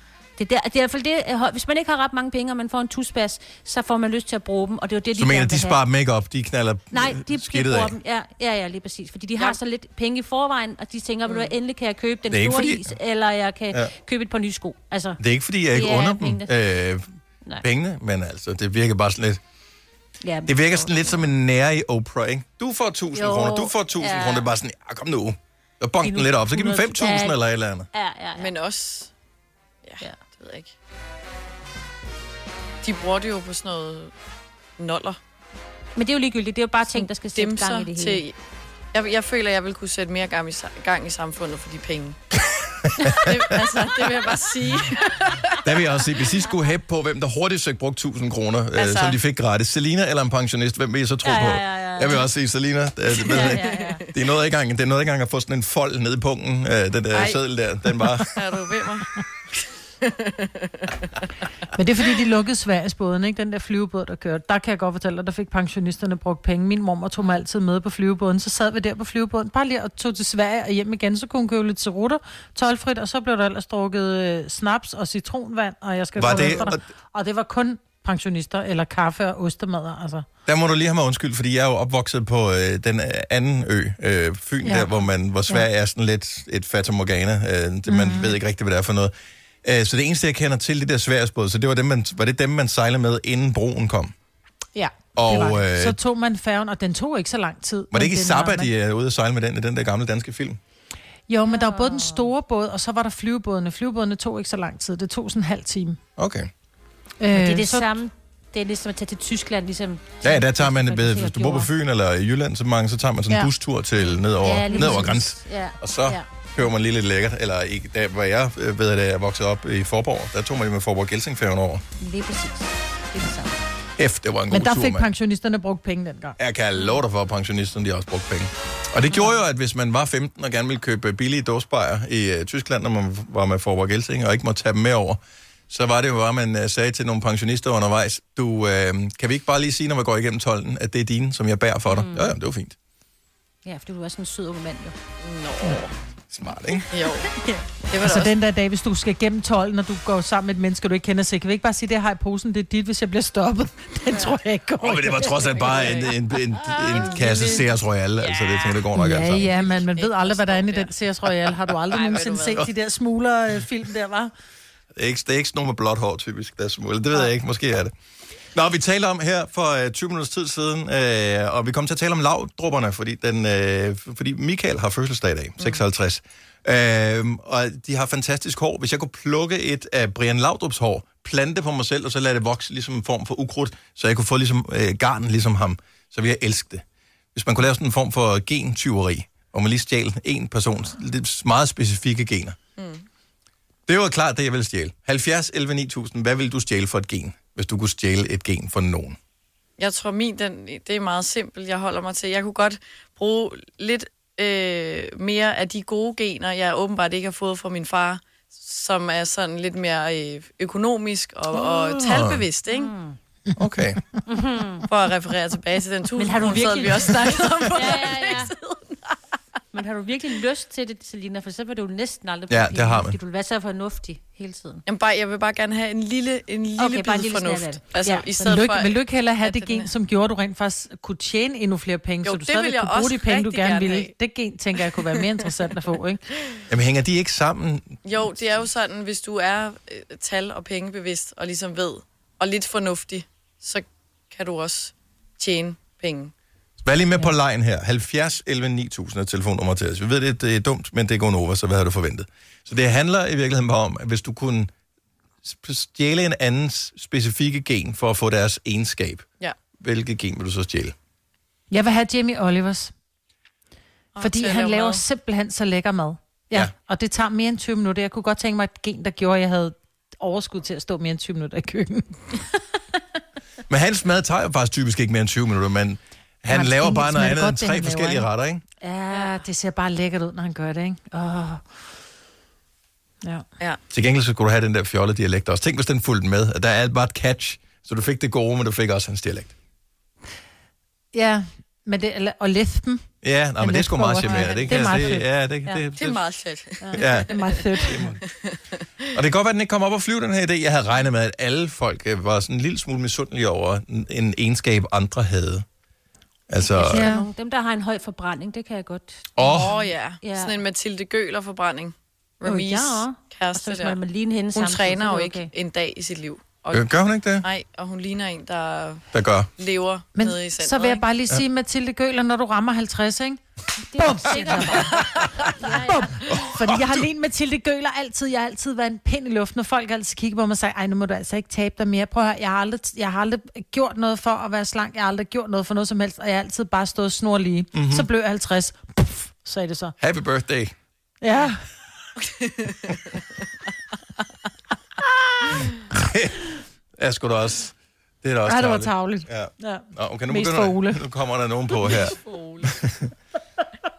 Det er, der, det er i hvert fald det, øh, hvis man ikke har ret mange penge, og man får en tusbas, så får man lyst til at bruge dem, og det er jo det, de Så mener gerne de vil sparer have. dem ikke op, de knaller Nej, de, de skidtet bruger af. dem. Ja, ja, ja, lige præcis. Fordi de har så lidt penge i forvejen, og de tænker, mm. endelig kan jeg købe den Det er store ikke fordi- is, eller jeg kan Ja. ja. købe et par nye sko. Altså, Det er ikke, fordi jeg ikke Det er under pengene. dem øh, Nej. pengene, men altså, det virker bare sådan lidt... ja, Det virker sådan lidt som en nære i Oprah, ikke? Du får 1000 Jo, kroner, du får 1000 ja. kroner. Det er bare sådan, ja, kom nu. Og bonk den lidt op, så giv dem 5.000 Ja. eller et eller andet. Ja, ja, ja. Men også... Ja, ja, det ved jeg ikke. De bruger det jo på sådan noget noller. Men det er jo ligegyldigt. Det er jo bare ting, der skal sætte Dimser gang i det hele. til... Jeg, jeg føler, jeg vil kunne sætte mere gang i, sa- gang i samfundet for de penge. det, altså, det vil jeg bare sige. Der vil jeg også sige, hvis I skulle hæppe på, hvem der hurtigst fik brugt 1000 kroner, altså... Altså- øh, som de fik gratis. Selina eller en pensionist, hvem vil I så tro Ja, på? ja, ja, ja. Jeg vil også sige Selina. Det, er- det, ved jeg ikke. det er noget ikke engang, det er noget ikke engang at få sådan en fold ned i pungen, øh, den der Ej. seddel der. Den var... Er du ved mig? Men det er fordi, de lukkede Sverigesbåden, ikke? Den der flyvebåd, der kørte. Der kan jeg godt fortælle dig, der fik pensionisterne brugt penge. Min mormor tog mig altid med på flyvebåden. Så sad vi der på flyvebåden, bare lige og tog til Sverige og hjem igen. Så kunne hun købe lidt cerutter, tolvfrit, og så blev der ellers drukket øh, snaps og citronvand, og jeg skal Var komme det- efter dig. Og det var kun pensionister, eller kaffe og ostemader, altså. Der må du lige have mig undskyld, fordi jeg er jo opvokset på øh, den øh, anden ø, øh, Fyn, ja. Ja. der, hvor, man, hvor Sverige ja. er sådan lidt et fata morgana. Øh, det, man mm. ved ikke rigtig, hvad det er for noget. Øh, så det eneste, jeg kender til, det der Sverigesbåd, så det var, dem, man, var det dem, man sejlede med, inden broen kom. Ja, Og, det var. det. øh, Så tog man færgen, og den tog ikke så lang tid. Var men det ikke i den Zappa, man- de er ude at sejle med den, i den der gamle danske film? Jo, men der var både den store båd, og så var der flyvebådene. Flyvebådene tog ikke så lang tid. Det tog sådan en halv time. Okay. Men det er Øh, det så- samme. Det er ligesom at tage til Tyskland, ligesom... Ja, der tager man, ved, sikkert hvis du bor på gjorde. Fyn eller i Jylland, så, mange, så tager man sådan en Ja. bustur til ned over, Ja, ja, lige ned over præcis. grænsen. Ja. Og så ja. kører man lige lidt lækkert. Eller ikke, der, hvor jeg øh, ved, at jeg voksede op i Forborg, der tog man jo med Forborg Gelsingfærgen over. Lige præcis. Det er det samme. F, det var en god Men der tur, fik mand. pensionisterne brugt penge dengang. Jeg kan love dig for, at pensionisterne de har også brugt penge. Og det gjorde jo, at hvis man var 15 og gerne ville købe billige dåsbejer i øh, Tyskland, når man var med Forborg Gelsing, og ikke måtte tage dem med over, så var det jo bare, at man øh, sagde til nogle pensionister undervejs, du, øh, kan vi ikke bare lige sige, når vi går igennem tolden, at det er dine, som jeg bærer for dig? Mm. Ja, ja, det var fint. Ja, for du er også en sød ung mand, jo. Nå. Smart, ikke? Jo. Det var Altså altså, den der dag, hvis du skal gennem tolden, og du går sammen med et menneske, du ikke kender sig, kan vi ikke bare sige, det har i posen, det er dit, hvis jeg bliver stoppet? Den tror jeg ikke går. Åh, men det var trods alt bare en, en, en, en, Ah, en kasse Sears Royale, altså det tænker, det går nok alt Ja, sammen. ja, men man ved aldrig, hvad der er inde i den Sears Royale. Har du aldrig nogensinde set de der smuglerfilm der, var? Det er ikke, det er ikke sådan nogen med blåt hår, typisk, der er smule. Det ved jeg ikke, måske er det. Nå, vi talte om her for øh, 20 minutters tid siden, øh, og vi kom til at tale om lavdrupperne, fordi, den, øh, fordi Michael har fødselsdag i dag, 56. Øh, og de har fantastisk hår. Hvis jeg kunne plukke et af Brian Laudrups hår, plante det på mig selv, og så lade det vokse ligesom en form for ukrudt, så jeg kunne få ligesom, øh, garn ligesom ham, så ville jeg elske det. Hvis man kunne lave sådan en form for gentyveri, hvor man lige stjal en persons lidt meget specifikke gener. Det var klart det, jeg ville stjæle. 70, 11, 9000. Hvad ville du stjæle for et gen, hvis du kunne stjæle et gen for nogen? Jeg tror, min, den, det er meget simpelt, jeg holder mig til. Jeg kunne godt bruge lidt øh, mere af de gode gener, jeg åbenbart ikke har fået fra min far, som er sådan lidt mere øh, økonomisk og, og Ah. talbevidst, ikke? Mm. Okay. For at referere tilbage til den Men har du tusindkroner, vi virkelig- også snakket om. ja, ja, ja. Men har du virkelig lyst til det, Selina? For så vil du næsten aldrig Ja, det har man. Fordi du vil være så fornuftig hele tiden. Jamen bare, jeg vil bare gerne have en lille, en lille Okay, okay, bare en bid lille snært af fornuft. det. Altså, Ja. i Vil stedet du, for... ikke, vil du ikke hellere have det gen, som gjorde, at du rent faktisk kunne tjene endnu flere penge, Jo, så du det stadig vil jeg kunne bruge også de penge, du rigtig gerne, gerne ville? have. Det gen, tænker jeg, kunne være mere interessant at få, ikke? Jamen hænger de ikke sammen? Jo, det er jo sådan, hvis du er øh, tal- og pengebevidst, og ligesom ved, og lidt fornuftig, så kan du også tjene penge. Vær lige med på lejen her. 70 11 9000 er telefonnummer til os. Vi ved, det, det er dumt, men det er Gonova, så hvad havde du forventet? Så det handler i virkeligheden bare om, at hvis du kunne sp- stjæle en andens specifikke gen for at få deres egenskab, Ja. hvilket gen vil du så stjæle? Jeg vil have Jamie Olivers. Fordi til at han lave laver mad. simpelthen så lækker mad. Ja, ja. Og det tager mere end 20 minutter. Jeg kunne godt tænke mig et gen, der gjorde, at jeg havde overskud til at stå mere end 20 minutter i køkkenet. Men hans mad tager jo faktisk typisk ikke mere end 20 minutter, men han Hans laver bare noget yndlingsmad, det andet er end godt, det, han tre laver, forskellige ikke? retter, ikke? Ja, det ser bare lækkert ud, når han gør det, ikke? Åh. Ja. ja. Til gengæld så skulle du have den der fjollede dialekt også. Tænk, hvis den fulgte med, at der er bare et catch, så du fik det gode, men du fik også hans dialekt. Ja, men det, eller, og lesben. Ja, nej, men det er sgu meget charmerende. Det er kan- meget det, fedt. ja, det, det, det er meget fedt. Ja. Det er meget fedt. Og det kan godt være, at den ikke kom op og flyve, den her idé. Jeg havde regnet med, at alle folk øh, var sådan en lille smule misundelige over en egenskab, andre havde. Altså, Så... ja. Ja. Dem, der har en høj forbrænding, det kan jeg godt. Åh. Åh oh, ja. ja, sådan en Mathilde Gøler-forbrænding. Åh, Remis ja. oh, ja. Og så kæreste hvis der. man må ligne hende hun samtidig, træner så jo er det ikke en dag i sit liv. Øh, gør hun ikke det? Nej, og hun ligner en, der der gør. lever Men nede i centret. så vil jeg bare lige Ja. sige, ja. Mathilde Gøler, når du rammer 50, ikke? Det er Bum! Bum! Fordi jeg har lignet Mathilde Gøler altid. Jeg har altid været en pind i luften, og folk har altid kigger på mig og siger, ej, nu må du altså ikke tabe dig mere. Prøv at høre, jeg har, aldrig, jeg har aldrig gjort noget for at være slank. Jeg har aldrig gjort noget for noget som helst, og jeg har altid bare stået snor lige. Mhm. Mm-hmm. Så blev jeg 50. Puff, så er det så. Happy birthday. Ja. er sgu da også. Det er da også Ej, det var tarveligt. Ja. Ja. Nå, okay, nu, Mest begynder, for Ole. nu kommer der nogen på her.